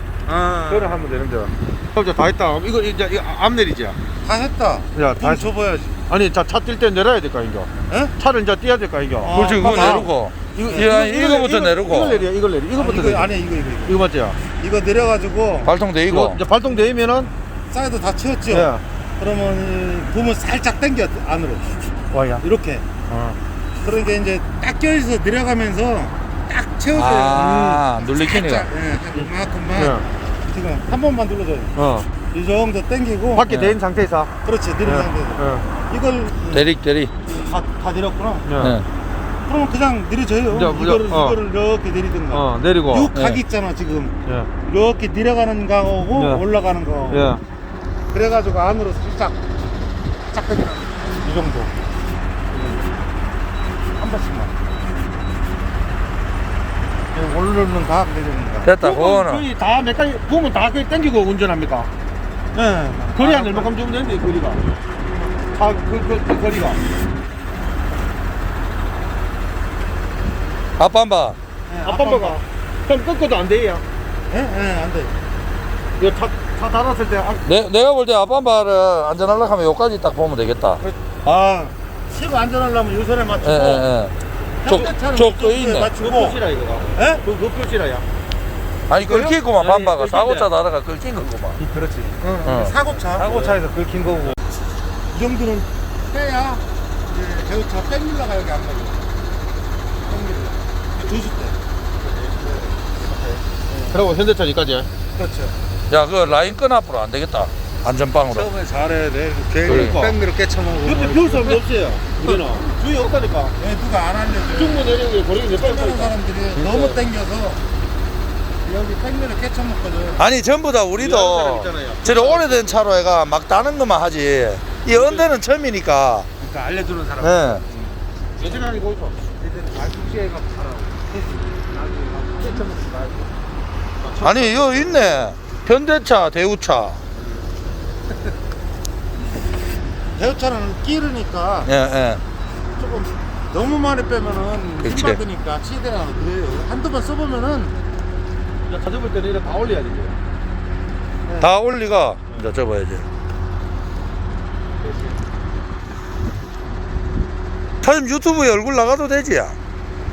아. 그래 하면 되는데. 그럼 이제 다 했다. 이거 이제 이거 앞 내리지. 다 했다. 야, 다 다 했어. 줘봐야지. 아니 자 차 뛸 때 내려야 될까 이거. 예? 차를 이제 띄야 될까 이거. 아, 그렇지 그거 봐봐. 내리고. 이거 야, 이거부터 내리고. 이걸 내려. 이걸 내려. 이거부터 이거 내려. 안에 이거 이거. 이거 맞지? 이거 내려가지고 발통 이거. 이제 발동 되면은 사이드 다 채웠죠. 예. 그러면 이 붐을 살짝 당겨 안으로 와야. 이렇게. 어. 그러니까 이제 딱 껴있어 내려가면서 딱 채워줘요. 아 음. 눌리키니까. 살짝, 예, 한 이만큼만 예. 지금 한 번만 눌러줘요. 어. 이 정도 당기고. 밖에 예. 상태에서. 그렇지 예. 내리는 상태에서. 예. 이걸 대릭 대릭. 다, 다 내렸구나. 예. 예. 그러면 그냥 내려져요. 이제 이거를 어. 이거를 이렇게 내리든가. 어 내리고. 요 각 예. 있잖아 지금. 예. 이렇게 내려가는 거하고 예. 올라가는 거하고. 예. 그래가지고 안으로 살짝 살짝 당기는 이 정도. 한 번씩만. 예, 오르는 각 내리는 각. 됐다 그거는. 거의 다 메카니 보면 다 거의 당기고 운전합니까? 네. 거리 안 얼마큼 주면 되는데 거리가. 아그 그, 그 거리가. 앞반바. 아빠가 그럼 꺾어도 안 돼요. 예, 예, 안 돼. 이거 차, 차 달았을 때 아, 내, 내가 볼때 앞반바를 안전하려고 하면 여기까지 딱 보면 되겠다. 아, 시고 안전하려면 요선에 맞추고. 예, 예, 예. 쪽, 쪽떠 있네. 그 맞추고. 표시라 이거가. 예? 그, 그 표시라야. 아니, 긁히구만, 반바가. 사고차 나라가 긁힌 거구만. 그렇지. 어. 사고차. 사고차에서 긁힌 거고. 이 정도는 빼야 이제 제우차 백밀러가 여기 안 가요. 백밀러. 조수 때. 그리고 현대차니까지. 그렇죠. 야, 그 라인 끈 앞으로 안 되겠다. 안전빵으로. 처음에 잘해야 돼. 괜히 그러니까. 백밀러 깨쳐먹고. 옆에 배울 사람도 없어요. 우리는. 주위 없다니까. 왜 누가 안 알려줘. 중부 내리는 게 거리가 몇 빼는 번 사람들이 너무 땡겨서 여기 백밀러 깨쳐먹거든. 아니, 전부 다 사람 우리도 있잖아요. 저리 오래된 차로 해가 막 따는 것만 하지. 이 언대는 처음이니까. 그러니까 알려주는 사람. 예. 예전에 하는 거 있어. 얘들은 말국시에가 살아. 나중에 깨쳐먹지 말고. 아니, 이거 있네. 현대차, 대우차. 대우차는 끼르니까 예, 예. 조금 너무 많이 빼면은 그치. 힘 받으니까 치대가 그래요. 한두 번 써보면은 야, 자전거 때는 이렇게 다 올려야 되지. 다 올리가. 이제 접어야지. 사실 유튜브에 얼굴 나가도 되지, 야.